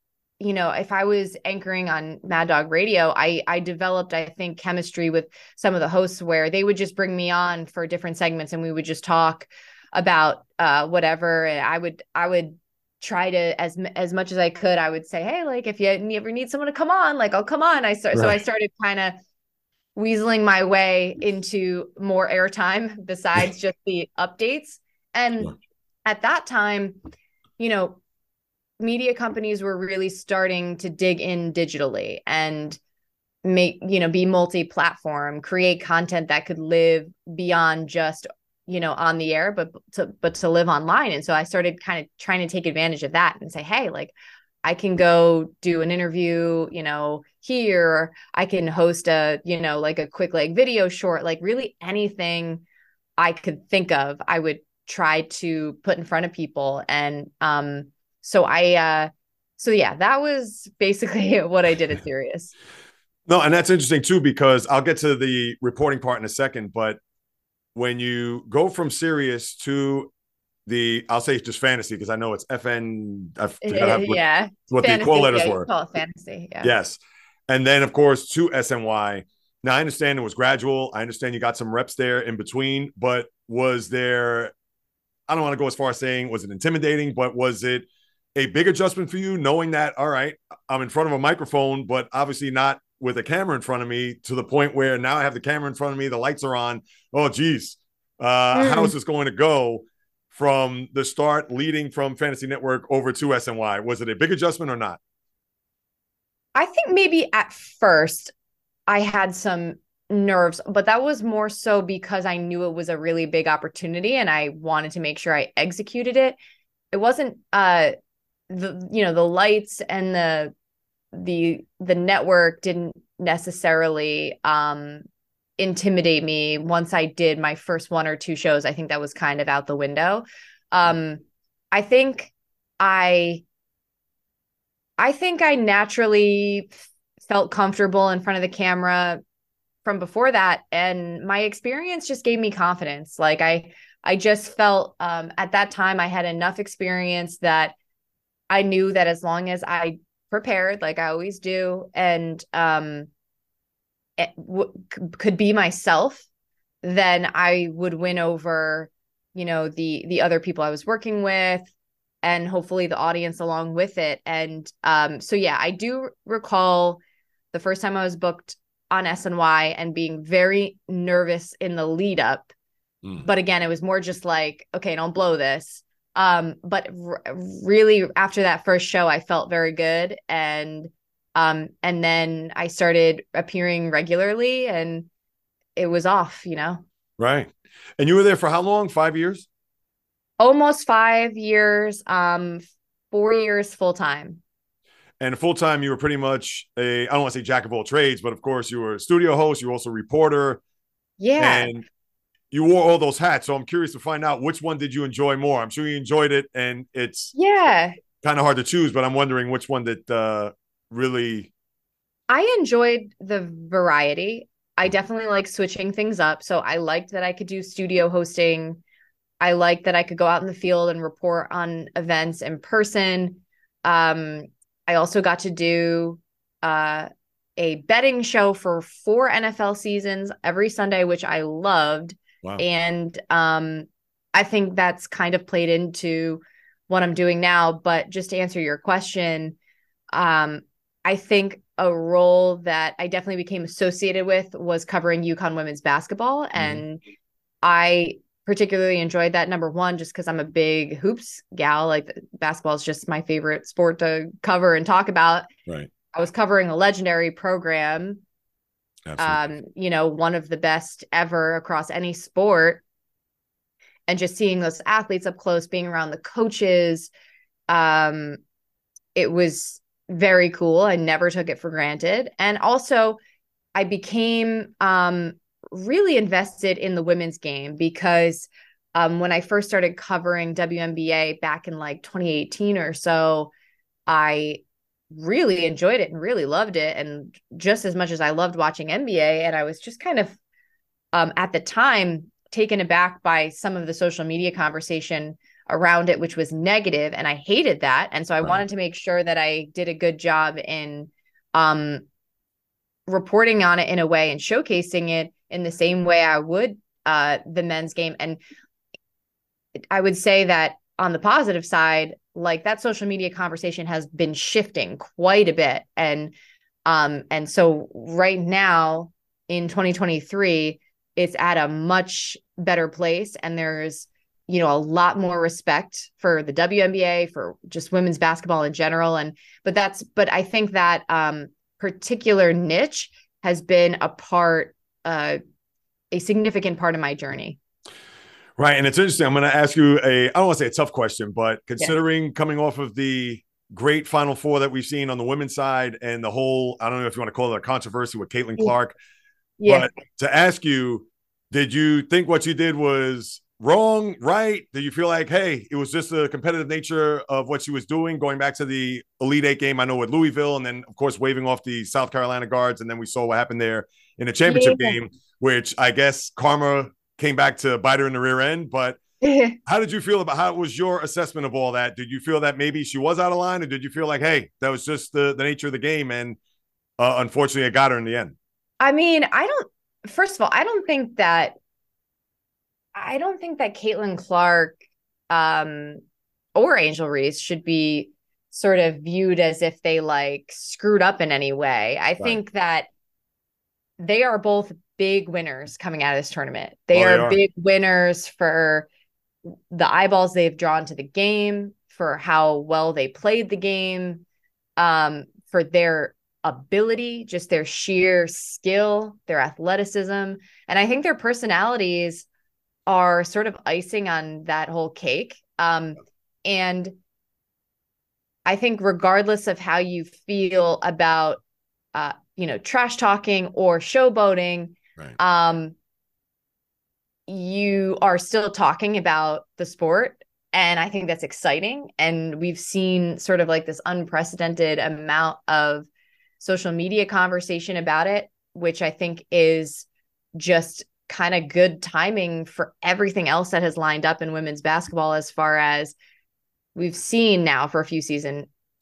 you know, if I was anchoring on Mad Dog Radio, I I developed, I think, chemistry with some of the hosts where they would just bring me on for different segments and we would just talk about uh whatever. And I would I would try to as as much as I could, I would say, hey, like if you ever need someone to come on, like I'll come on. I start so I started kind of weaseling my way into more airtime besides just the updates. And at that time, you know, media companies were really starting to dig in digitally and make, you know, be multi-platform, create content that could live beyond just, you know, on the air, but to but to live online. And so I started kind of trying to take advantage of that and say, hey, like I can go do an interview, you know, here. I can host a, you know, like a quick like video short, like really anything I could think of, I would try to put in front of people. And um, so I uh so yeah, that was basically what I did at Sirius. No, and that's interesting too because I'll get to the reporting part in a second. But when you go from Sirius to the, I'll say just fantasy because I know it's FN. I forgot what, yeah. what the Fantasy, call letters yeah, were. Call it fantasy. Yeah. Yes, and then of course to SNY. Now I understand it was gradual. I understand you got some reps there in between, but was there? I don't want to go as far as saying was it intimidating, but was it a big adjustment for you knowing that all right, I'm in front of a microphone, but obviously not with a camera in front of me to the point where now I have the camera in front of me, the lights are on. Oh, geez, uh, Mm. how is this going to go from the start, leading from Fantasy Network over to SNY? Was it a big adjustment or not? I think maybe at first I had some nerves, but that was more so because I knew it was a really big opportunity and I wanted to make sure I executed it. It wasn't uh the you know the lights and the the the network didn't necessarily um intimidate me once I did my first one or two shows. I think that was kind of out the window. Um I think I I think I naturally felt comfortable in front of the camera from before that and my experience just gave me confidence. Like I I just felt um at that time I had enough experience that I knew that as long as I prepared like I always do and um it w- could be myself then I would win over you know the the other people I was working with and hopefully the audience along with it. And um so yeah I do recall the first time I was booked on SNY and being very nervous in the lead up. Mm. but again it was more just like okay don't blow this um but r- really after that first show I felt very good and um and then I started appearing regularly and it was off you know Right. And you were there for how long? Five years? almost 5 years um 4 years full time And full time, you were pretty much a, I don't want to say jack of all trades, but of course, you were a studio host, you were also a reporter, yeah and you wore all those hats. So I'm curious to find out which one did you enjoy more? I'm sure you enjoyed it, and it's yeah kind of hard to choose, but I'm wondering which one that uh, really. I enjoyed the variety. I definitely like switching things up. So I liked that I could do studio hosting. I liked that I could go out in the field and report on events in person. Um, I also got to do uh, a betting show for four NFL seasons every Sunday, which I loved. Wow. And um, I think that's kind of played into what I'm doing now. But just to answer your question, um, I think a role that I definitely became associated with was covering UConn women's basketball. And I particularly enjoyed that number one, just because I'm a big hoops gal. Like basketball is just my favorite sport to cover and talk about. Right. I was covering a legendary program. Um, you know, one of the best ever across any sport. And just seeing those athletes up close, being around the coaches, um, it was very cool. I never took it for granted. And also, I became um, really invested in the women's game because um, when I first started covering WNBA back in like 2018 or so, I really enjoyed it and really loved it. And just as much as I loved watching NBA, and I was just kind of um, at the time taken aback by some of the social media conversation around it, which was negative, and I hated that. And so I right. wanted to make sure that I did a good job in um, reporting on it in a way and showcasing it in the same way I would uh, the men's game. And I would say that on the positive side, like that social media conversation has been shifting quite a bit. And um, and so right now in 2023, it's at a much better place. And there's, you know, a lot more respect for the WNBA, for just women's basketball in general. And but that's but I think that um particular niche has been a part, uh, a significant part of my journey. Right. And it's interesting. I'm going to ask you a, I don't want to say a tough question, but considering yeah. coming off of the great Final Four that we've seen on the women's side and the whole, I don't know if you want to call it a controversy with Caitlin Clark. Yeah. But to ask you, did you think what you did was wrong, right? Did you feel like, hey, it was just the competitive nature of what she was doing, going back to the Elite Eight game, I know with Louisville, and then, of course, waving off the South Carolina guards. And then we saw what happened there in the championship yeah. game, which I guess karma came back to bite her in the rear end. But how did you feel about how was your assessment of all that? Did you feel that maybe she was out of line, or did you feel like, hey, that was just the, the nature of the game, and uh, unfortunately, it got her in the end? I mean, I don't. First of all, I don't think that. I don't think that Caitlin Clark um, or Angel Reese should be sort of viewed as if they like screwed up in any way. I right. think that they are both big winners coming out of this tournament. They, oh, are, are big winners for the eyeballs they've drawn to the game, for how well they played the game, um, for their ability, just their sheer skill, their athleticism. And I think their personalities are sort of icing on that whole cake. Um, and I think, regardless of how you feel about, uh, you know, trash talking or showboating, Right. Um, you are still talking about the sport and i think that's exciting and we've seen sort of like this unprecedented amount of social media conversation about it which i think is just kind of good timing for everything else that has lined up in women's basketball as far as we've seen now for a few seasons